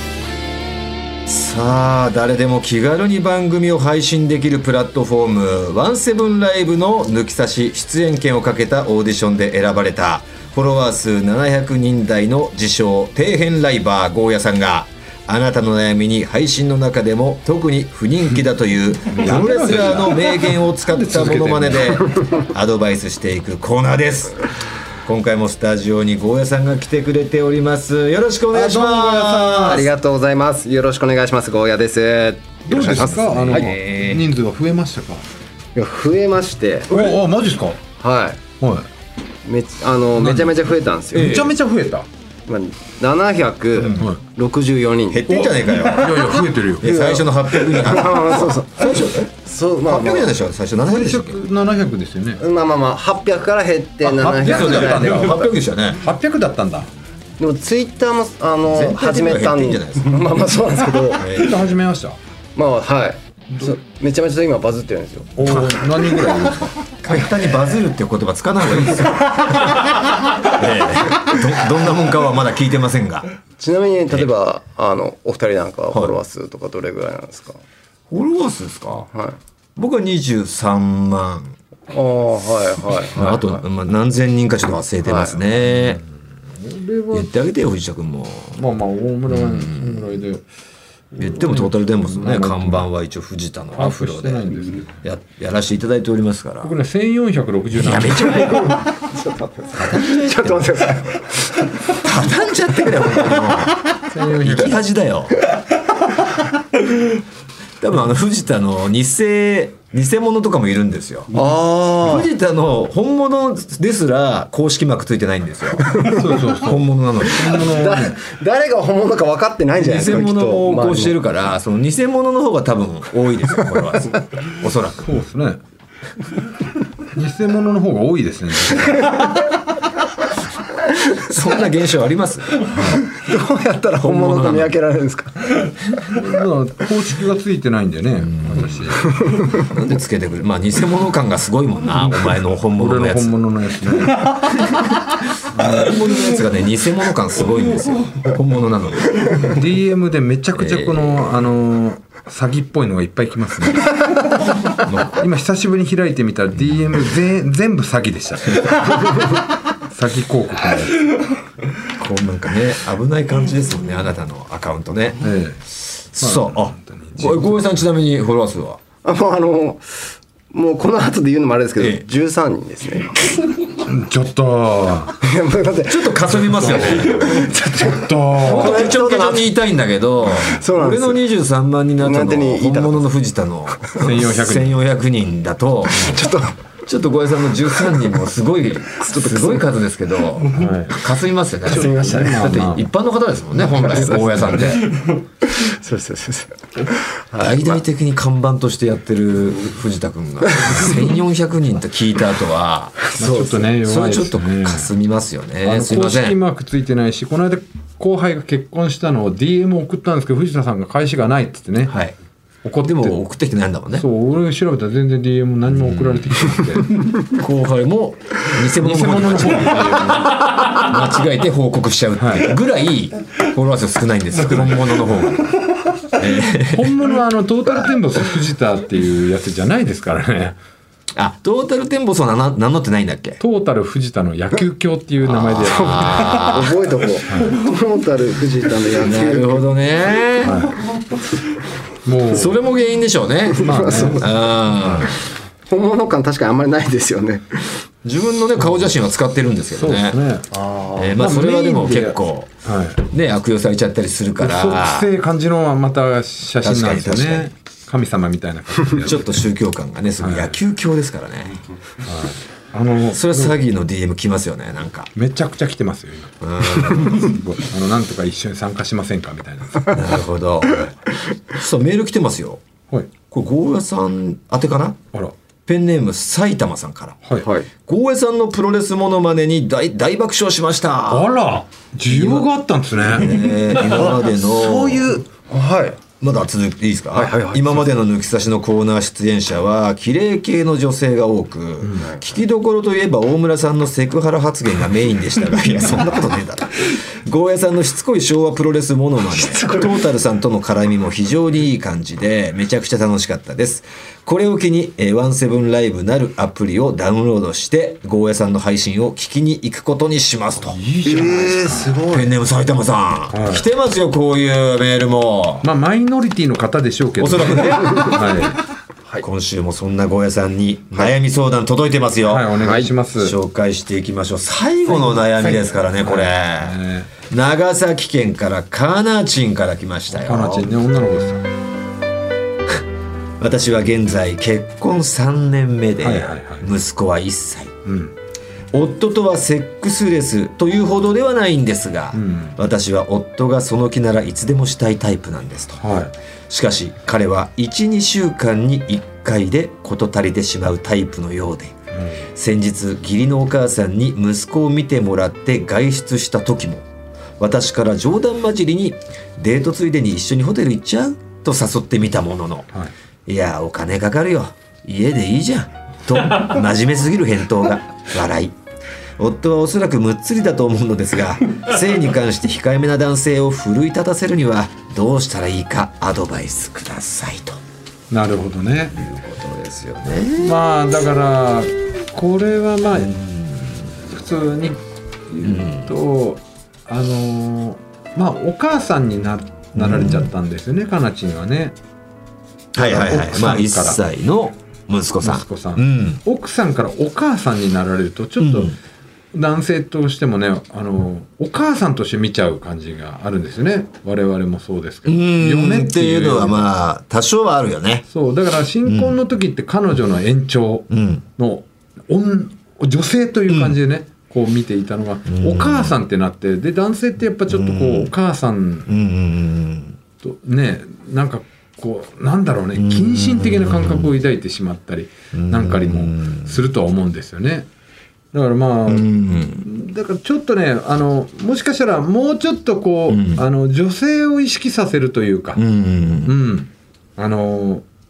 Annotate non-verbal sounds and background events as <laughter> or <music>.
さあ誰でも気軽に番組を配信できるプラットフォームワンセブンライブの抜き差し出演権をかけたオーディションで選ばれたフォロワー数700人台の自称底辺ライバーゴーヤさんがあなたの悩みに配信の中でも特に不人気だというプロレスラーの名言を使ったものまねでアドバイスしていくコーナーです今回もスタジオにゴーヤさんが来てくれておりますよろしくお願いしますありがとうございます。よろしくお願いします。ゴーヤです。どようろしくでお願いしますかあの、はい、い人数が増えましたかや増えまして、おおマジですかははいい、めあのめちゃめちゃ増えたんですよ。めちゃめちゃ増えた、まあ七百六十四人。減ってんじゃねえかよいやいや増えてるよいや最初の800人あああそうそう。最初そうまあ800まじゃないでしょ最初700でしたっけ700ですよねあまあまあまあ八百から減って七800百ぐらいでだはっ。 800でしたね800だったんだでもツイッターもあの全体始的にはめた減ってんじゃないですかまあまあそうなんですけど、ちょっと始めましたまあはい。そうめちゃめちゃ今バズってるんですよ。おお何人ぐらいいるんですか簡単にバズるっていう言葉使わない方がいいですよええどどんなもんかはまだ聞いてませんがちなみに例えばあのお二人なんかはフォロワー数とかどれぐらいなんですか。フォロワー数ですか、はい。僕は23万、ああはいはい。あと、まあ、何千人かちょっと忘れてますね、言ってあげてよ藤田君もまあまあ大村は大村で言ってもトータルテンボスのね看板は一応藤田のアフロで把握してないんですけややらせていただいておりますから僕ね1467やめちゃえよちょっと待ってください。畳んじゃってくれよ本当にもう生き恥だよ多分あの藤田の偽偽物とかもいるんですよあ藤田の本物ですら公式マークついてないんですよそうそうそう本物なのにあ、だ誰が本物か分かってないんじゃないです偽か。物も横行してる。るからその偽物の方が多分多いですよこれはおそらくそうですね。偽物の方が多いですね。そんな現象ありますどうやったら本物と見分けられるんですか。公式がついてないんでね、私。なんでつけてくるまあ偽物感がすごいもんなお前の本物俺ののやつ本物のやつ <laughs> ね。本物のやつがね偽物感すごいんですよ本物なのに DM でめちゃくちゃこの、あのー、詐欺っぽいのがいっぱい来 <laughs> ますね。今久しぶりに開いてみたら DM ぜ全部詐欺で <laughs> した。詐欺広告のやつ。こうなんかね危ない感じですもんねあなたのアカウントね、えそうあ当にごごめんさんちなみにフォロワー数はあもうあのもうこの後で言うのもあれですけど、ええ13 <laughs> 人ですね。えちょっと、いやもうだってちょっとかすみますよ <laughs> ねちょっと、本当ケチョケチョに言いたいんだけどそうなんで俺すよの23万人の後なんてのね言本いたかった物の藤田の1400 1400人だとちょっとちょっと小江さんの13人もすごいすごい数ですけどかすみますよねすみましたね。だって一般の方ですもんね本来大家さんでそうそうそうそう。大々的に看板としてやってる藤田君が1400人と聞いた後は <laughs> ちょっとね、そ弱れいちでょっすとねか。すみますよあねのすいま公せ式んマークついてないしこの間後輩が結婚したのを DM 送ったんですけど藤田さんが返しがないっつってね、はい怒ってでも送ってきてないんだもんねそう俺が調べたら全然 DM 何も送られてきてなくて <laughs> 後輩も偽物偽の方に物の方に間違えて報告しちゃうっていうぐらいフォロワー数少ないんですよ本物の方が。えー本物はあのトータルテンボス藤田っていうやつじゃないですからねあトータルテンボスは名乗名乗ってないんだっけトータル藤田の野球教っていう名前で覚えとこう。トータル藤田の <laughs> な野球。るほどね、もうそれも原因でしょうね。まあねうん本物感確かにあんまりないですよね。自分のね顔写真は使ってるんですけそどうねですねえーまあ、まあそれはでもメインで結構、はいね悪用されちゃったりするか嘘くらせえ感じのまた写真なんですよ確かにね神様みたいな感じでちょっと宗教感がねその野球教ですからね、あのそれは詐欺の DM 来ますよねなん <laughs> かめちゃくちゃ来てますよ今すごい <laughs> あのなんとか一緒に参加しませんかみたいななるほどそうメール来てますよはいこれゴーヤさん宛てかなあらペンネーム埼玉さんからはい、はい。ゴーヤさんのプロレスモノマネに大大爆笑しましたあら需要があったんですねえー今までのそういうはい。まだ続いていいですか、はいはいはい今までの抜き差しのコーナー出演者は綺麗系の女性が多く、聞きどころといえば大村さんのセクハラ発言がメインでしたがいやそんなことねえだろゴーヤさんのしつこい昭和プロレスものま <laughs> でトータルさんとの絡みも非常にいい感じでめちゃくちゃ楽しかったですこれを機に、えー、ワンセブンライブなるアプリをダウンロードしてゴーヤさんの配信を聞きに行くことにしますとえー、すごペンネーム埼玉さん、来てますよこういうメールもまあマイノリティの方でしょうけどおそらくねは今週もそんなゴーヤさんに悩み相談届いてますよ、い、はい、お願いします、紹介していきましょう最後の悩みですからねこれ、ね長崎県からカーナーチンから来ましたカナチよンね女の子ですよ私は現在結婚3年目ではいはいはい息子は1歳うん夫とはセックスレスというほどではないんですが、ん私は夫がその気ならいつでもしたいタイプなんですとはしかし彼は12週間に1回で事足りてしまうタイプのようでい、う先日義理のお母さんに息子を見てもらって外出した時も私から冗談交じりにデートついでに一緒にホテル行っちゃうと誘ってみたもののんはい、 「いやお金かかるよ家でいいじゃん」と真面目すぎる返答が笑い夫はおそらくむっつりだと思うのです <laughs> が性に関して控えめな男性を奮い立たせるにはどうしたらいいかアドバイスくださいとなるほどねいうことですよね。まあだからこれはまあ普通に言うと、あのーまあお母さんにななられちゃったんですよね、かなちんはねはいはいはい奥さんからまあ1歳の息子さん息子さんうん奥さんからお母さんになられるとちょっとうん男性としてもね、あのお母さんとして見ちゃう感じがあるんですよね我々もそうですけうどんっていうのはあまあ多少はあるよねそうだから新婚の時って彼女の延長うんの、おん女性という感じでね、こう見ていたのが、んお母さんってなってで男性ってやっぱちょっとこう、うんお母さんうんうんとねなんかこうなんだろうね謹慎的な感覚を抱いてしまったりんなんかにもするとは思うんですよね。だからまあ、うんうんだからちょっとねあのもしかしたらもうちょっとこう、うんあの女性を意識させるというかうんう、んうんあの